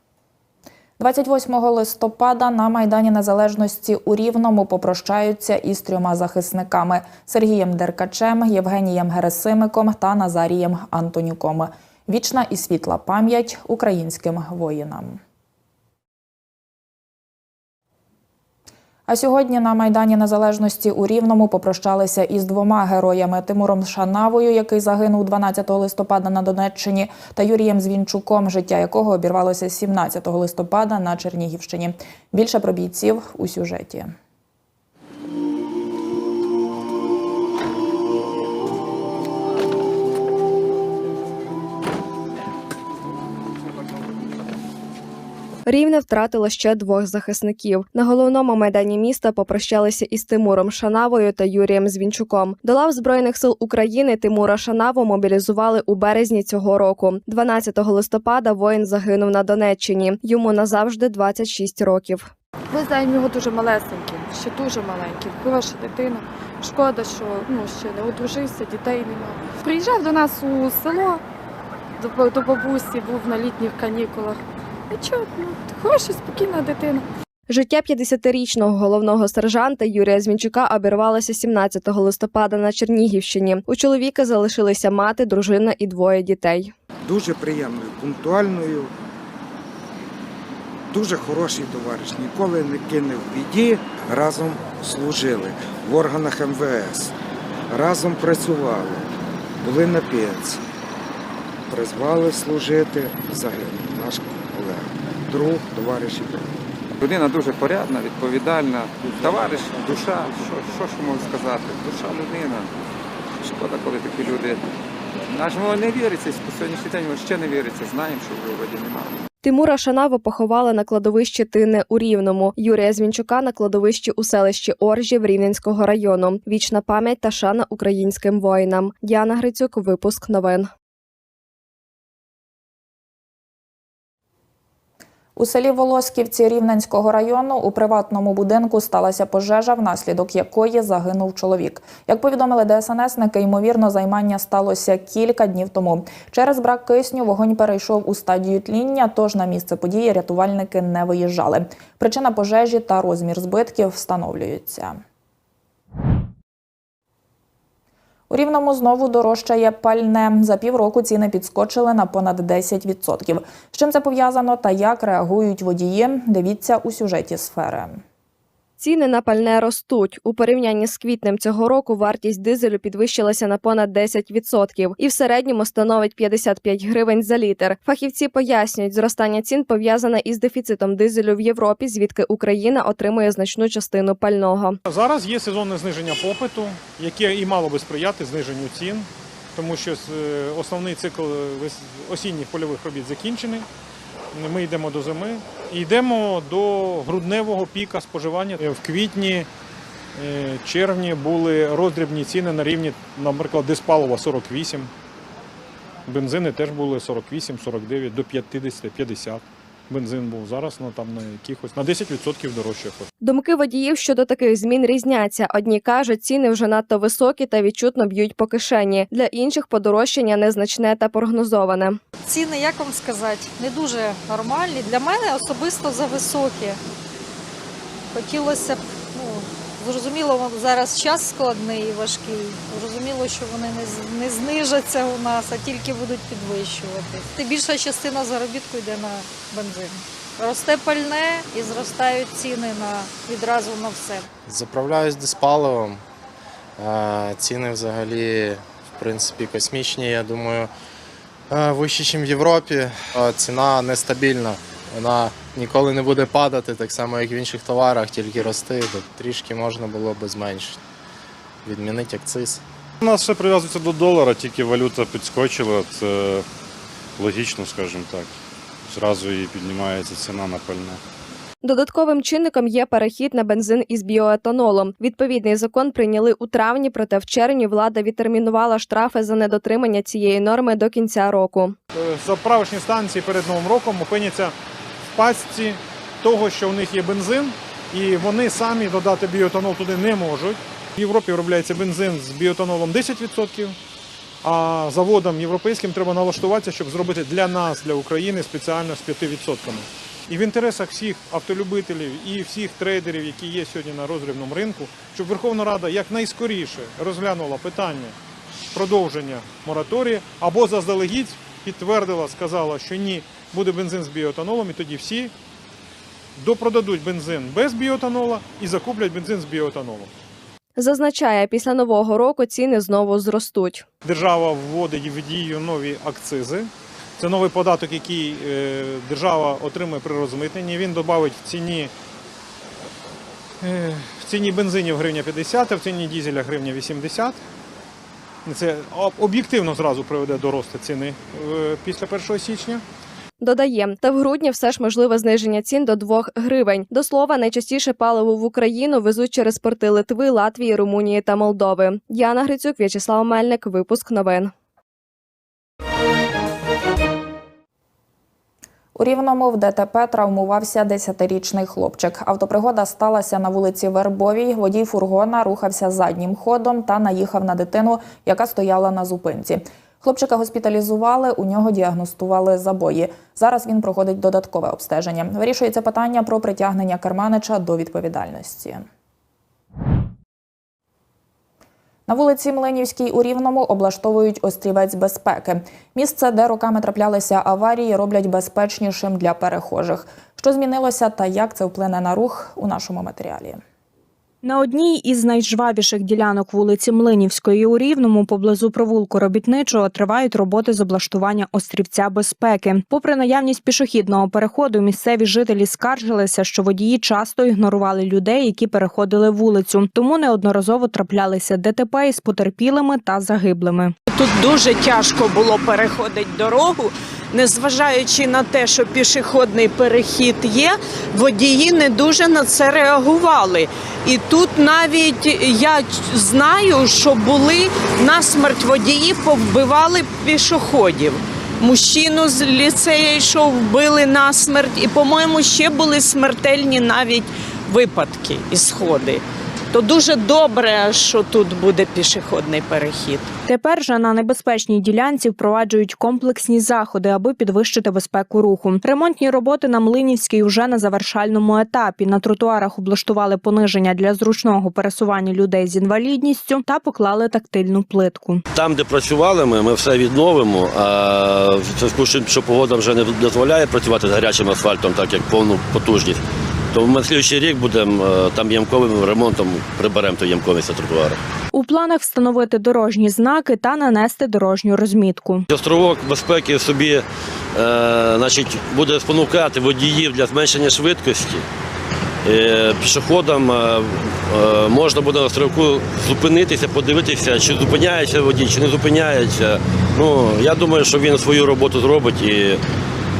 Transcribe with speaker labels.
Speaker 1: 28 листопада на Майдані Незалежності у Рівному попрощаються із трьома захисниками Сергієм Деркачем, Євгенієм Герасимиком та Назарієм Антонюком. Вічна і світла пам'ять українським воїнам. А сьогодні на Майдані Незалежності у Рівному попрощалися із двома героями Тимуром Шанавою, який загинув 12 листопада на Донеччині, та Юрієм Звінчуком, життя якого обірвалося 17 листопада на Чернігівщині. Більше про бійців у сюжеті.
Speaker 2: Рівне втратило ще двох захисників. На головному майдані міста попрощалися із Тимуром Шанавою та Юрієм Звінчуком. До лав збройних сил України Тимура Шанаву мобілізували у березні цього року. 12 листопада воїн загинув на Донеччині. Йому назавжди 26 років.
Speaker 3: Ми знаємо його дуже малесеньким, ще дуже маленьким. Хороша дитина. Шкода, що ну, ще не одружився, дітей немає. Приїжджав до нас у село, до, бабусі, був на літніх канікулах. Нічого, ну, хороша, спокійна дитина.
Speaker 2: Життя 50-річного головного сержанта Юрія Звінчука обірвалося 17 листопада на Чернігівщині. У чоловіка залишилися мати, дружина і двоє дітей.
Speaker 4: дуже приємною, пунктуальною, дуже хороший товариш. Ніколи не кинув в біді. Разом служили в органах МВС, разом працювали, були на пенсії. Призвали служити, загинув наш друг, товариш і брат.
Speaker 5: Людина дуже порядна, відповідальна, товариш, душа. Що, що ж можу сказати? Душа людина. Шкода, коли такі люди. Наш мова не віриться, по сьогоднішній день ще не віриться. Знаємо, що в виводі немає.
Speaker 2: Тимура Шанаву поховали на кладовищі Тини у Рівному. Юрія Звінчука на кладовищі у селищі Оржів Рівненського району. Вічна пам'ять та шана українським воїнам. Діана Грицюк, випуск новин.
Speaker 1: У селі Волосківці Рівненського району у приватному будинку сталася пожежа, внаслідок якої загинув чоловік. Як повідомили ДСНСники, ймовірно, займання сталося кілька днів тому. Через брак кисню вогонь перейшов у стадію тління, тож на місце події рятувальники не виїжджали. Причина пожежі та розмір збитків встановлюються. У Рівному знову дорожчає пальне. За півроку ціни підскочили на понад 10%. З чим це пов'язано та як реагують водії? Дивіться у сюжеті сфери.
Speaker 2: Ціни на пальне ростуть. У порівнянні з квітнем цього року вартість дизелю підвищилася на понад 10% і в середньому становить 55 гривень за літр. Фахівці пояснюють, зростання цін пов'язане із дефіцитом дизелю в Європі, звідки Україна отримує значну частину пального.
Speaker 6: Зараз є сезонне зниження попиту, яке і мало би сприяти зниженню цін, тому що е, основний цикл осінніх польових робіт закінчений. Ми йдемо до зими йдемо до грудневого піка споживання. Е, В квітні, е, червні були роздрібні ціни на рівні, наприклад, диспалова 48. Бензини теж були 48, 49, до 50, 50. Бензин був зараз на там на якихось на 10% дорожче.
Speaker 2: Думки водіїв щодо таких змін різняться. Одні кажуть, ціни вже надто високі та відчутно б'ють по кишені. Для інших подорожчання незначне та прогнозоване.
Speaker 7: Ціни, як вам сказати, не дуже нормальні. Для мене особисто за високі. Хотілося б, зрозуміло, зараз час складний і важкий. Зрозуміло, що вони не, знижаться у нас, а тільки будуть підвищувати. Більша частина заробітку йде на бензин. Росте пальне і зростають ціни на відразу на все.
Speaker 8: Заправляюсь диспаливом. Е, Ціни взагалі, в принципі, космічні. Я думаю, е, вищі, ніж в Європі. Е, Ціна нестабільна. Вона ніколи не буде падати, так само, як в інших товарах, тільки рости. То трішки можна було би зменшити. Відмінити акциз.
Speaker 9: У нас все прив'язується до долара, тільки валюта підскочила, це логічно, скажімо так. Зразу і піднімається ціна на пальне.
Speaker 2: Додатковим чинником є перехід на бензин із біоетанолом. Відповідний закон прийняли у травні, проте в червні влада відтермінувала штрафи за недотримання цієї норми до кінця року.
Speaker 6: Е, Заправочні станції перед новим роком опиняться пастці того, що в них є бензин, і вони самі додати біоетанол туди не можуть. В Європі виробляється бензин з біотанолом 10%, а заводам європейським треба налаштуватися, щоб зробити для нас, для України, спеціально з 5%. І в інтересах всіх автолюбителів і всіх трейдерів, які є сьогодні на розрібному ринку, щоб Верховна Рада якнайскоріше розглянула питання продовження мораторію або заздалегідь підтвердила, сказала, що ні, буде бензин з біоетанолом, і тоді всі допродадуть бензин без біоетанола і закуплять бензин з біоетанолом.
Speaker 2: Зазначає, після нового року ціни знову зростуть.
Speaker 6: Держава вводить в дію нові акцизи. Це новий податок, який е, держава отримує при розмитненні. Він додавить в ціні, е, в ціні бензинів гривня 50, а в ціні дізеля гривня 80. Це об'єктивно зразу приведе до росту ціни е, після 1 січня.
Speaker 2: Додає, та в грудні все ж можливе зниження цін до 2 гривень. До слова, найчастіше паливо в Україну везуть через порти Литви, Латвії, Румунії та Молдови. Яна Грицюк, В'ячеслав Мельник. Випуск новин.
Speaker 1: У Рівному в ДТП травмувався 10-річний хлопчик. Автопригода сталася на вулиці Вербовій. Водій фургона рухався заднім ходом та наїхав на дитину, яка стояла на зупинці. Хлопчика госпіталізували, у нього діагностували забої. Зараз він проходить додаткове обстеження. Вирішується питання про притягнення керманича до відповідальності. На вулиці Млинівській у Рівному облаштовують острівець безпеки. Місце, де роками траплялися аварії, роблять безпечнішим для перехожих. Що змінилося та як це вплине на рух у нашому матеріалі.
Speaker 10: На одній із найжвавіших ділянок вулиці Млинівської у Рівному поблизу провулку робітничого тривають роботи з облаштування острівця безпеки. Попри наявність пішохідного переходу, місцеві жителі скаржилися, що водії часто ігнорували людей, які переходили вулицю, тому неодноразово траплялися ДТП із потерпілими та загиблими.
Speaker 11: Тут дуже тяжко було переходити дорогу, незважаючи на те, що пішохідний перехід є, водії не дуже на це реагували. І тут навіть я знаю, що були насмерть водії, повбивали пішоходів. Мужчину з ліцею йшов, вбили насмерть, і, по-моєму, ще були смертельні навіть випадки і сходи. То дуже добре, що тут буде пішохідний перехід.
Speaker 10: Тепер же на небезпечній ділянці впроваджують комплексні заходи, аби підвищити безпеку руху. Ремонтні роботи на Млинівській вже на завершальному етапі. На тротуарах облаштували пониження для зручного пересування людей з інвалідністю та поклали тактильну плитку.
Speaker 12: Там, де працювали ми, ми все відновимо. А що погода вже не дозволяє працювати з гарячим асфальтом, так як повну потужність, то ми слідчий рік будемо е, там ямковим ремонтом приберемо ту ямковість на тротуарах.
Speaker 10: У планах встановити дорожні знаки та нанести дорожню розмітку.
Speaker 12: Островок безпеки собі е, значить, буде спонукати водіїв для зменшення швидкості. Е, Пішоходам е, можна буде на островку зупинитися, подивитися, чи зупиняється водій, чи не зупиняється. Ну, я думаю, що він свою роботу зробить і